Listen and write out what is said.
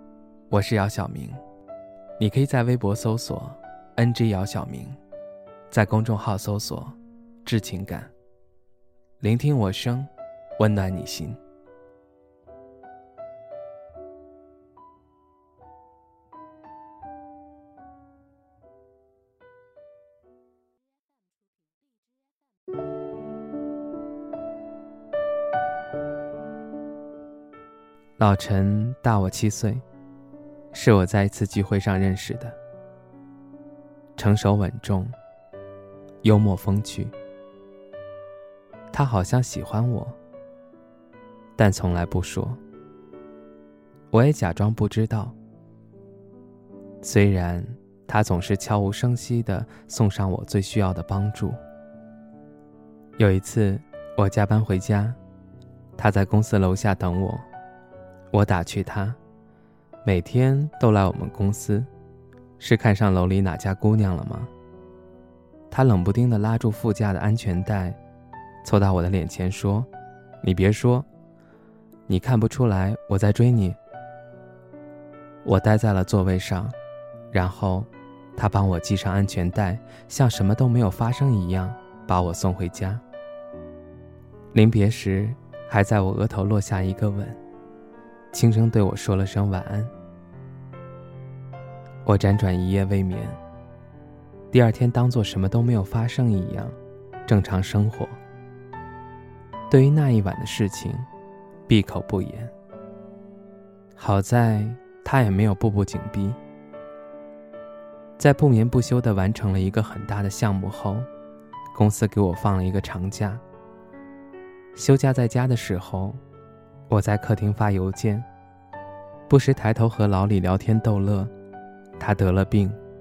我是姚晓明，你可以在微博搜索 “ng 姚晓明”，在公众号搜索“致情感”，聆听我声，温暖你心。老陈大我七岁，是我在一次聚会上认识的。成熟稳重，幽默风趣。他好像喜欢我，但从来不说。我也假装不知道。虽然他总是悄无声息地送上我最需要的帮助。有一次我加班回家，他在公司楼下等我。我打趣他，每天都来我们公司，是看上楼里哪家姑娘了吗？他冷不丁地拉住副驾的安全带，凑到我的脸前说：“你别说，你看不出来我在追你。”我待在了座位上，然后他帮我系上安全带，像什么都没有发生一样把我送回家。临别时，还在我额头落下一个吻。轻声对我说了声晚安，我辗转一夜未眠。第二天当做什么都没有发生一样，正常生活。对于那一晚的事情，闭口不言。好在他也没有步步紧逼。在不眠不休地完成了一个很大的项目后，公司给我放了一个长假。休假在家的时候。我在客厅发邮件，不时抬头和老李聊天逗乐。他得了病，